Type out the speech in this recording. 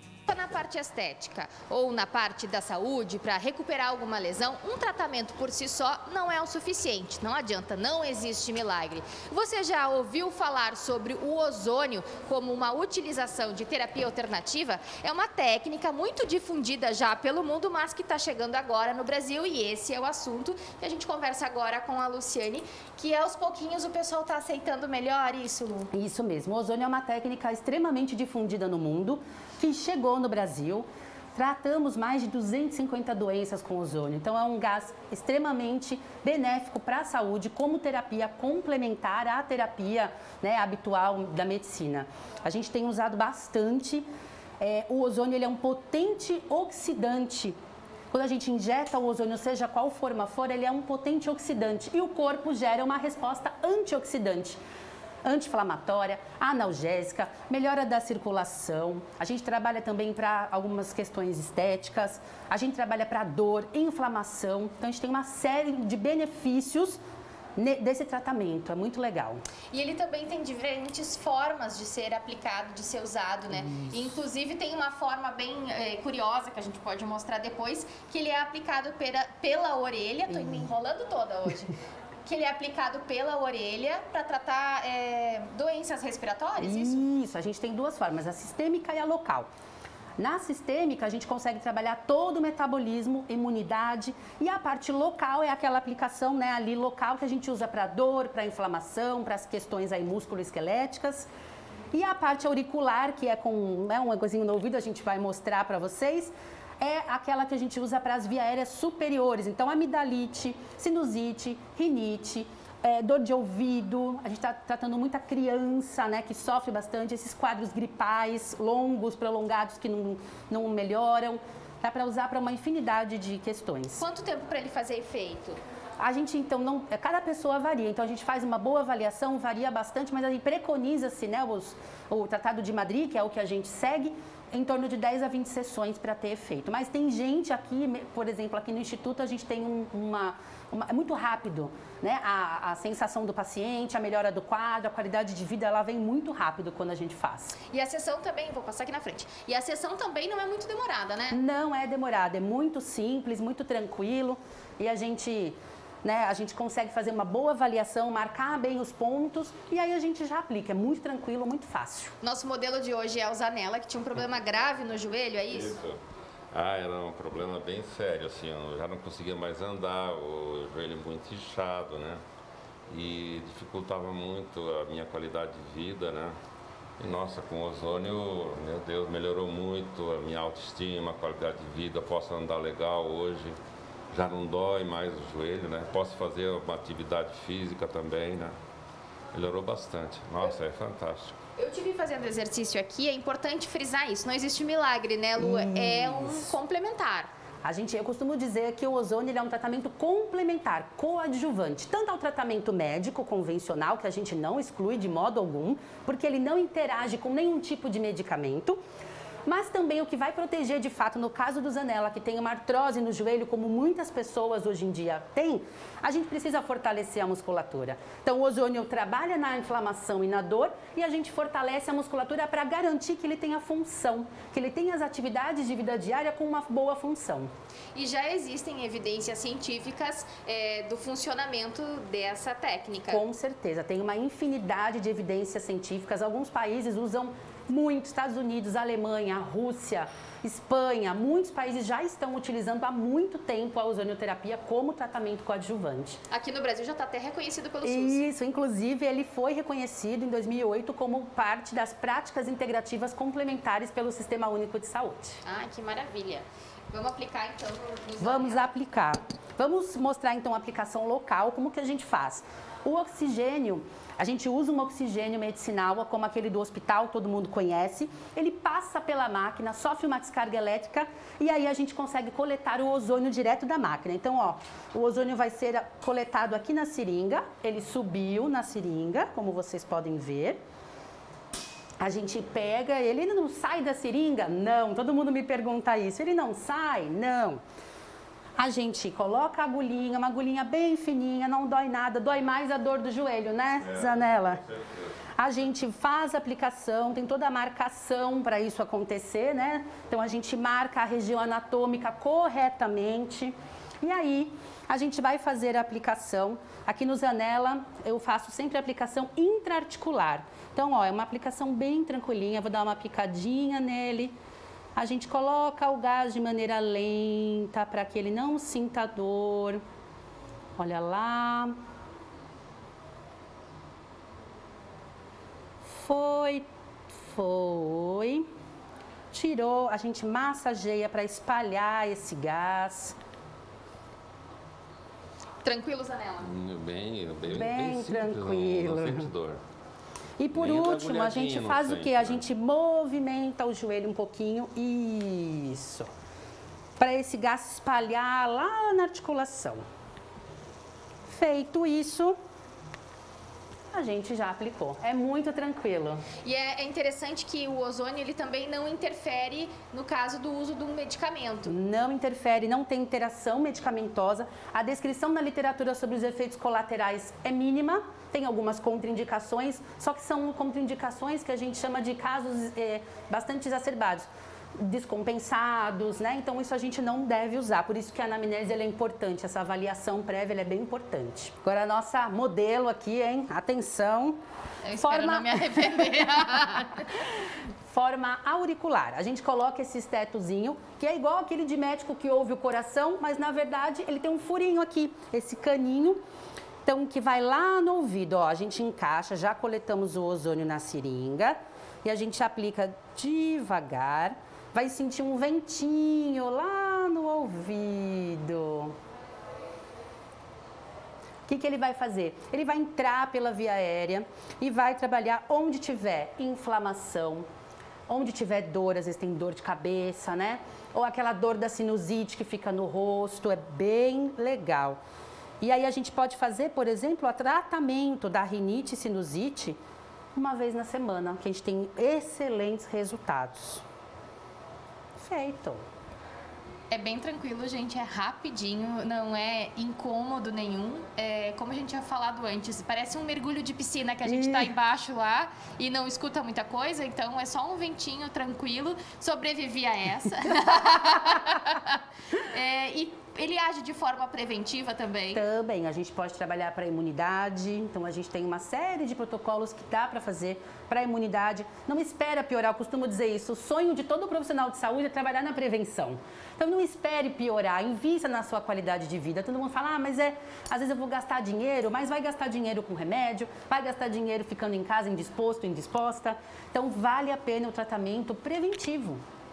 na parte estética ou na parte da saúde para recuperar alguma lesão, um tratamento por si só não é o suficiente. Não adianta, não existe milagre. Você já ouviu falar sobre o ozônio como uma utilização de terapia alternativa? É uma técnica muito difundida já pelo mundo, mas que está chegando agora no Brasil e esse é o assunto que a gente conversa agora com a Luciane, que aos pouquinhos o pessoal está aceitando melhor isso, Lu? Isso mesmo. O ozônio é uma técnica extremamente difundida no mundo que chegou no Brasil. Tratamos mais de 250 doenças com ozônio. Então, é um gás extremamente benéfico para a saúde, como terapia complementar à terapia né, habitual da medicina. A gente tem usado bastante. É, o ozônio ele é um potente oxidante quando a gente injeta o ozônio, seja qual forma for, ele é um potente oxidante e o corpo gera uma resposta antioxidante anti-inflamatória, analgésica, melhora da circulação. A gente trabalha também para algumas questões estéticas. A gente trabalha para dor, inflamação. Então a gente tem uma série de benefícios desse tratamento. É muito legal. E ele também tem diferentes formas de ser aplicado, de ser usado, né? Inclusive tem uma forma bem é, curiosa que a gente pode mostrar depois, que ele é aplicado pela, pela orelha. Tô me enrolando toda hoje. que ele é aplicado pela orelha para tratar é, doenças respiratórias, isso? Isso, a gente tem duas formas, a sistêmica e a local. Na sistêmica, a gente consegue trabalhar todo o metabolismo, imunidade e a parte local é aquela aplicação né, ali local que a gente usa para dor, para inflamação, para as questões aí musculoesqueléticas. E a parte auricular, que é com né, um negocinho no ouvido, a gente vai mostrar para vocês, é aquela que a gente usa para as vias aéreas superiores. Então, amidalite, sinusite, rinite, é, dor de ouvido, a gente está tratando muita criança, né, que sofre bastante, esses quadros gripais longos, prolongados que não, não melhoram. Dá para usar para uma infinidade de questões. Quanto tempo para ele fazer efeito? A gente, então, não. Cada pessoa varia. Então, a gente faz uma boa avaliação, varia bastante, mas a gente preconiza-se, né, os, o Tratado de Madrid, que é o que a gente segue, em torno de 10 a 20 sessões para ter efeito. Mas tem gente aqui, por exemplo, aqui no Instituto, a gente tem um, uma, uma, É muito rápido, né? A, a sensação do paciente, a melhora do quadro, a qualidade de vida, ela vem muito rápido quando a gente faz. E a sessão também, vou passar aqui na frente. E a sessão também não é muito demorada, né? Não é demorada, é muito simples, muito tranquilo. E a gente né? A gente consegue fazer uma boa avaliação, marcar bem os pontos e aí a gente já aplica. É muito tranquilo, muito fácil. Nosso modelo de hoje é o Zanella, que tinha um problema grave no joelho, é isso? Isso. Ah, era um problema bem sério, assim, eu já não conseguia mais andar, o joelho muito inchado, né? E dificultava muito a minha qualidade de vida, né? E nossa, com o ozônio, meu Deus, melhorou muito a minha autoestima, a qualidade de vida, posso andar legal hoje já não dói mais o joelho, né? Posso fazer uma atividade física também, né? Melhorou bastante. Nossa, é fantástico. Eu tive fazendo exercício aqui, é importante frisar isso. Não existe milagre, né, Lu? Isso. É um complementar. A gente, eu costumo dizer que o ozônio é um tratamento complementar, coadjuvante, tanto ao tratamento médico convencional, que a gente não exclui de modo algum, porque ele não interage com nenhum tipo de medicamento, mas também o que vai proteger de fato, no caso do Zanella, que tem uma artrose no joelho, como muitas pessoas hoje em dia têm, a gente precisa fortalecer a musculatura. Então, o ozônio trabalha na inflamação e na dor e a gente fortalece a musculatura para garantir que ele tenha função, que ele tenha as atividades de vida diária com uma boa função. E já existem evidências científicas é, do funcionamento dessa técnica. Com certeza, tem uma infinidade de evidências científicas. Alguns países usam muito, Estados Unidos, Alemanha, Rússia, Espanha, muitos países já estão utilizando há muito tempo a ozonioterapia como tratamento coadjuvante. Aqui no Brasil já está até reconhecido pelo SUS. Isso, inclusive ele foi reconhecido em 2008 como parte das práticas integrativas complementares pelo Sistema Único de Saúde. Ah, que maravilha. Vamos aplicar então Vamos aplicar. Vamos mostrar então a aplicação local, como que a gente faz. O oxigênio, a gente usa um oxigênio medicinal, como aquele do hospital, todo mundo conhece. Ele passa pela máquina, sofre uma descarga elétrica e aí a gente consegue coletar o ozônio direto da máquina. Então, ó, o ozônio vai ser coletado aqui na seringa, ele subiu na seringa, como vocês podem ver. A gente pega, ele não sai da seringa? Não, todo mundo me pergunta isso. Ele não sai? Não. A gente coloca a agulhinha, uma agulhinha bem fininha, não dói nada, dói mais a dor do joelho, né, é, Zanella? A gente faz a aplicação, tem toda a marcação para isso acontecer, né? Então a gente marca a região anatômica corretamente. E aí, a gente vai fazer a aplicação. Aqui no Zanella, eu faço sempre a aplicação intraarticular. Então, ó, é uma aplicação bem tranquilinha, vou dar uma picadinha nele. A gente coloca o gás de maneira lenta para que ele não sinta dor. Olha lá. Foi, foi. Tirou, a gente massageia para espalhar esse gás. Tranquilo, Zanella? Bem, bem, bem, bem tranquilo. Não, não dor. E por Nem último, a gente faz o que? A gente movimenta o joelho um pouquinho. Isso. Para esse gás espalhar lá na articulação. Feito isso, a gente já aplicou. É muito tranquilo. E é, é, interessante que o ozônio ele também não interfere no caso do uso de um medicamento. Não interfere, não tem interação medicamentosa. A descrição na literatura sobre os efeitos colaterais é mínima. Tem algumas contraindicações, só que são contraindicações que a gente chama de casos é, bastante exacerbados descompensados, né? Então isso a gente não deve usar. Por isso que a anamnese é importante, essa avaliação prévia é bem importante. Agora a nossa modelo aqui, hein? Atenção. Eu forma... não me arrepender. forma auricular. A gente coloca esse estetozinho, que é igual aquele de médico que ouve o coração, mas na verdade ele tem um furinho aqui, esse caninho. Então, que vai lá no ouvido, ó, a gente encaixa, já coletamos o ozônio na seringa e a gente aplica devagar vai sentir um ventinho lá no ouvido. O que, que ele vai fazer? Ele vai entrar pela via aérea e vai trabalhar onde tiver inflamação, onde tiver dor, às vezes tem dor de cabeça, né? Ou aquela dor da sinusite que fica no rosto, é bem legal. E aí a gente pode fazer, por exemplo, o tratamento da rinite e sinusite uma vez na semana, que a gente tem excelentes resultados. Perfeito. É bem tranquilo, gente, é rapidinho, não é incômodo nenhum. É, como a gente tinha falado antes, parece um mergulho de piscina que a gente está embaixo lá e não escuta muita coisa, então é só um ventinho tranquilo. Sobrevivi a essa. e ele age de forma preventiva também? Também. A gente pode trabalhar para a imunidade. Então, a gente tem uma série de protocolos que dá para fazer para a imunidade. Não espera piorar. Eu costumo dizer isso. O sonho de todo profissional de saúde é trabalhar na prevenção. Então, não espere piorar. Invista na sua qualidade de vida. Todo mundo fala, ah, mas é... Às vezes eu vou gastar dinheiro. Mas vai gastar dinheiro com remédio. Vai gastar dinheiro ficando em casa indisposto, indisposta. Então, vale a pena o tratamento preventivo.